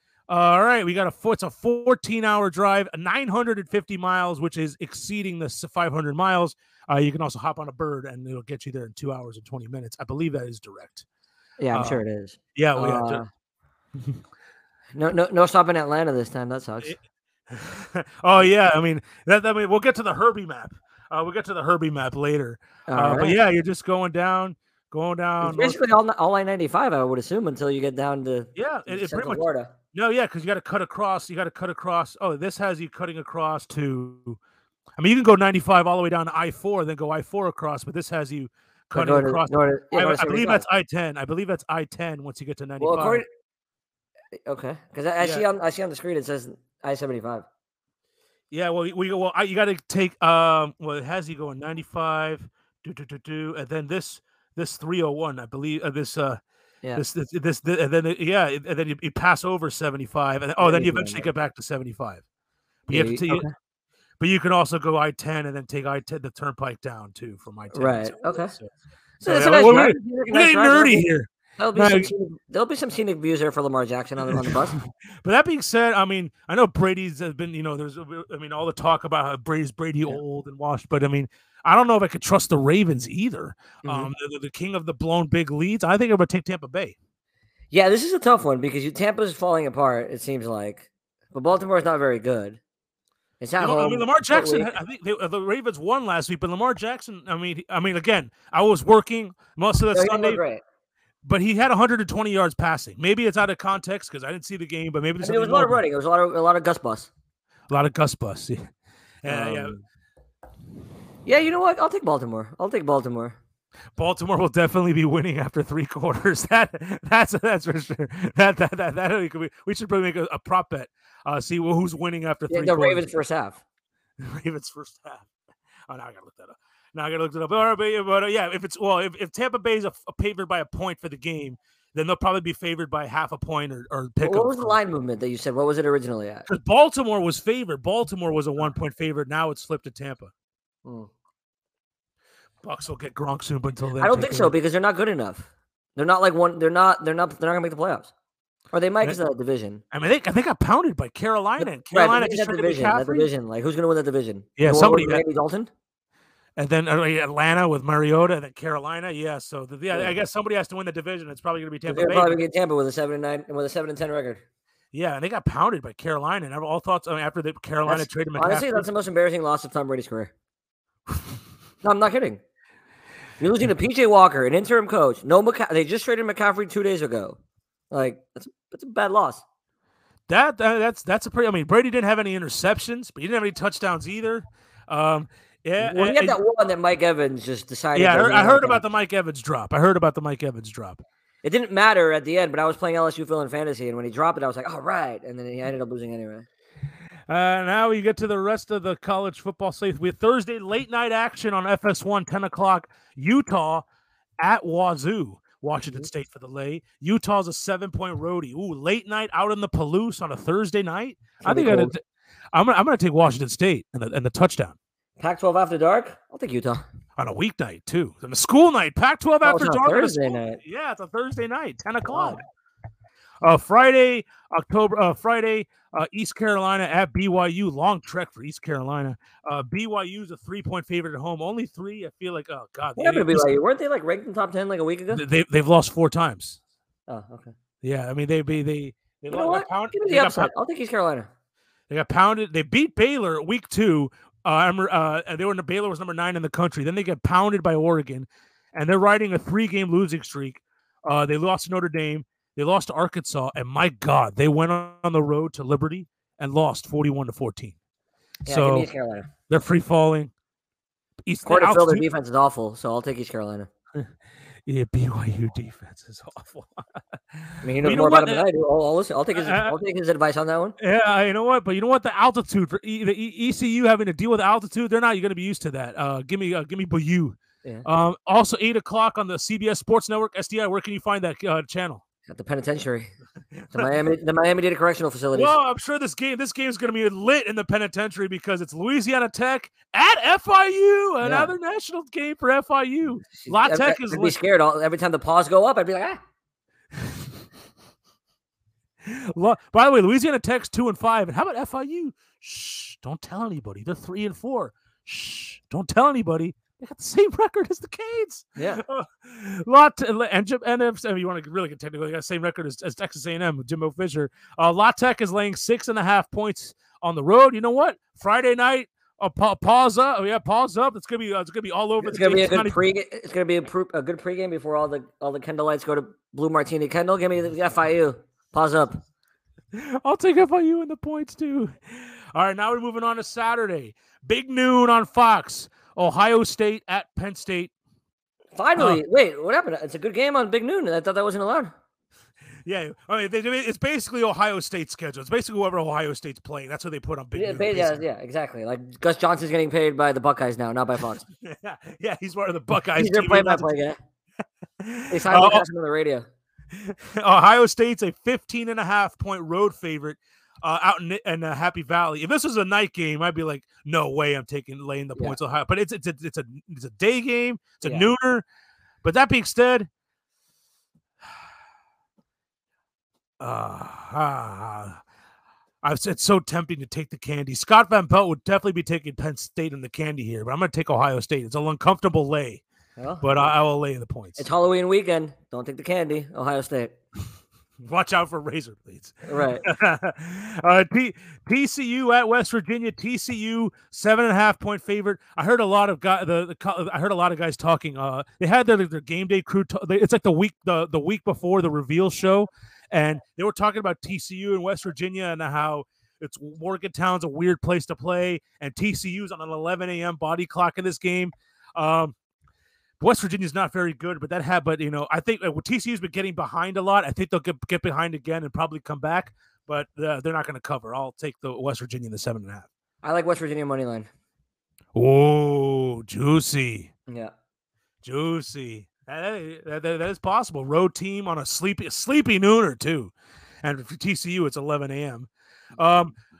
All right, we got a four, it's a 14 hour drive, a 950 miles, which is exceeding the s- 500 miles. Uh, you can also hop on a bird and it'll get you there in two hours and 20 minutes. I believe that is direct. yeah, I'm uh, sure it is. Yeah, we got Uh, no, no, no stop in Atlanta this time. That sucks. It- Uh. oh, yeah. I mean, that, that, I mean, we'll get to the Herbie map. Uh, we'll get to the Herbie map later. Uh, All But right. yeah, you're just going down, going It's down. most- basically all, ni- all I 95, I would assume, until you get down to Yeah, it, it pretty Central much. Florida. No, yeah, because you got to cut across. You got to cut across. Oh, this has you cutting across to. I mean, you can go 95 all the way down to I four, then go I four across, but this has you Or cutting go to- across. go to- yeah, I, go to I believe 75. that's I 10. I believe that's I 10 once you get to 95. Well, according, okay, because I, I Yeah. see on I see on the screen it says I seventy five. yeah, well, we well, I, you got to take. Um, well, it has you going 95, do do do do, and then this this 301, I believe. Uh, this uh, Yeah. this this this, thi- and then it- yeah, it- and then you, you pass over 75, and oh, Yeah, then you you can eventually go. get back to 75. But Yeah, you have to, you- you- But you can also go I ten and then take I ten the turnpike down too from I ten. Right, okay. So, So so that's yeah, a nice we're, drive. we're- If you look we're at nice getting drive, there'll nerdy be- here. There'll be, No, some you- scenic, there'll be some scenic views there for Lamar Jackson on, the- on the bus. But that being said, I mean, I know Brady's has been, you know, there's, a- I mean, all the talk about how Brady's Brady old and washed, but I mean, I don't know if I could trust the Ravens either. Mhm. Um, they're the, the king of the blown big leads. I think I'm gonna take Tampa Bay. yeah, this is a tough one because you, Tampa's falling apart. It seems like, but Baltimore's not very good. It's at You know, home. I mean, Lamar it's at Jackson. week. had- I think they, uh, the Ravens won last week, but Lamar Jackson. I mean, I mean, again, I was working most of the No, he didn't look Sunday, great. but he had 120 yards passing. Maybe it's out of context because I didn't see the game, but maybe I there's mean, it was a something lot of more. running. It was a lot of a lot of Gus bus. A lot of Gus Bus. Yeah. Yeah, yeah. Um, yeah, you know what? I'll take Baltimore. I'll take Baltimore. Baltimore will definitely be winning after three quarters. That that's that's for sure. That that that, that we, could be, we should probably make a, a prop bet. Uh, see wh- who's winning after Yeah, three. the quarters. Ravens first half. Ravens first half. Oh, now I gotta look that up. Now I gotta look it up. All right, but, yeah, but, uh, yeah, if it's well, if, if Tampa Bay is a, a favored by a point for the game, then they'll probably be favored by half a point or or pick. What was the line movement that you said? What was it originally at? Because Baltimore was favored. Baltimore was a one point favorite. Now it's flipped to Tampa. Hmm. Bucks will get Gronk soon, but until then, I don't take think the- so because they're not good enough. They're not like one. They're not. They're not. They're not gonna make the playoffs. Or they might That- because of that division. I mean, they, they got pounded by Carolina. The- And right, but Carolina even just that tried to division. That McCaffrey. division. Like who's gonna win that division? Yeah, New Orleans somebody with that- Andy Dalton. and then uh, Atlanta with Mariota, and then Carolina. Yeah, so the, yeah, I guess somebody has to win the division. It's probably going to be Tampa They're Bay. probably get Tampa with a seven and nine with a seven and ten record. Yeah, and they got pounded by Carolina. And I've all thoughts I mean, after the Carolina That's- traded honestly, McCaffrey. that's the most embarrassing loss of Tom Brady's career. no, I'm not kidding. You're losing to PJ Walker, an interim coach. No, McCa- they just traded McCaffrey two days ago. Like that's that's a bad loss. that, that that's that's a pretty. I mean, Brady didn't have any interceptions, but he didn't have any touchdowns either. Um, yeah, Well, and- he had and- that one that Mike Evans just decided. yeah. I heard, doesn't I heard matter. about the Mike Evans drop. I heard about the Mike Evans drop. It didn't matter at the end, but I was playing LSU fill in fantasy, and when he dropped it, I was like, "All right," and then he ended up losing anyway. Uh, now we get to the rest of the college football slate. We have Thursday late night action on FS1, 10 o'clock, Utah at Wazoo, Washington Mhm. State for the lay. Utah's a seven point roadie. Ooh, late night out in the Palouse on a Thursday night. It's I gonna be think I'm gonna, cold. t- I'm, gonna, I'm gonna take Washington State and the, and the touchdown Pac-12 after dark. I'll take Utah. on a weeknight, too. On a school night, Pac 12 Oh, it's after on dark. on a Thursday school- night. Yeah, it's a Thursday night, 10 o'clock. Uh, Friday, October, uh, Friday, uh, East Carolina at BYU. Long trek for East Carolina. Uh, BYU is a three point favorite at home. Only three. I feel like, oh, God. What happened to East- BYU? Weren't they like ranked in top ten like a week ago? they, they've lost four times. Oh, okay. Yeah. I mean, they be, they, they, You lo- know what? got, pound- Give me they the got pound- upside. I'll take East Carolina. they got pounded. They beat Baylor week two. Uh, I remember, uh, and they were Baylor was number nine in the country. Then they get pounded by Oregon, and they're riding a three-game losing streak. Uh, they lost to Notre Dame. They lost to Arkansas, and my God, they went on on the road to Liberty and lost forty-one to fourteen. Yeah, give me so East Carolina. they're free falling. East Quarter fill, their altitude- defense is awful, so I'll take East Carolina. yeah, BYU defense is awful. I mean, he But knows you know more what? about it than I do. I'll, I'll listen. I'll take his. Uh, I'll take his advice on that one. Yeah, you know what? But you know what? The altitude for e, the e, ECU having to deal with altitude, they're not going to be used to that. Uh, give me, uh, give me Bayou. Yeah. Um, also, eight o'clock on the CBS Sports Network, SDI. Where can you find that uh, channel? At the penitentiary, the Miami, the Miami Dade correctional facilities. Well, I'm sure this game, this game is going to be lit in the penitentiary because it's Louisiana Tech at FIU, Yeah. another national game for FIU. She's- La I'd- Tech I'd is be lit. scared all, every time the paws go up. I'd be like, ah, Lo- By the way, Louisiana Tech's two and five, and how about FIU? Shh, don't tell anybody. They're three and four. Shh, don't tell anybody. They got the same record as the Canes. yeah. Lot and Jim and if, I mean, you want to really get technical, they got the same record as, as Texas A&M with Jimbo Fisher. Uh, La Tech is laying six and a half points on the road. You know what? Friday night, a pa- pause up. oh, Yeah, pause up. It's gonna be uh, it's gonna be all over. It's the gonna be a James County- good pre. It's gonna be a, pro a good pregame before all the all the Kendall lights go to Blue Martini. Kendall, give me the FIU. Pause up. I'll take FIU in the points too. All right, now we're moving on to Saturday. Big noon on Fox. Ohio State at Penn State. Finally, wait, what happened? It's a good game on Big Noon. I thought that wasn't allowed. Yeah, I mean, they, they- it's basically Ohio State's schedule. It's basically whoever Ohio State's playing. That's what they put on Big Yeah, Noon. ba- yeah, yeah, exactly. Like Gus Johnson's getting paid by the Buckeyes now, not by Fox. basically. yeah, yeah, he's part of the Buckeyes. He's their TV, not the- play-by-play guy. They signed Uh, him on the radio. Ohio State's a 15 and a half point road favorite uh, out in, in uh, Happy Valley. If this was a night game, I'd be like, no way, I'm taking laying the Yeah. points Ohio. But it's it's a, it's a it's a day game. It's a Yeah. nooner. But that being said, uh, I've, it's so tempting to take the candy. Scott Van Pelt would definitely be taking Penn State in the candy here, but I'm going to take Ohio State. It's an uncomfortable lay, Well, but I, I will lay the points. it's Halloween weekend. Don't take the candy. Ohio State. Watch out for razor blades. Right. uh, T- TCU at West Virginia. TCU seven and a half point favorite. I heard a lot of guy. The, the co- I heard a lot of guys talking. Uh, they had their their game day crew. ta- they, it's like the week the the week before the reveal show, and they were talking about TCU and West Virginia and how. It's Morgantown's a weird place to play, and TCU's on an 11 a.m. body clock in this game. Um, West Virginia's not very good, but that had, but you know, I think uh, TCU's been getting behind a lot. I think they'll get, get behind again and probably come back, but uh, they're not going to cover. I'll take the West Virginia in the seven and a half. I like West Virginia money line. Oh, juicy, Yeah. juicy. That, that- that- that is possible. Road team on a sleepy, sleepy nooner too, and for TCU it's 11 a.m. Um,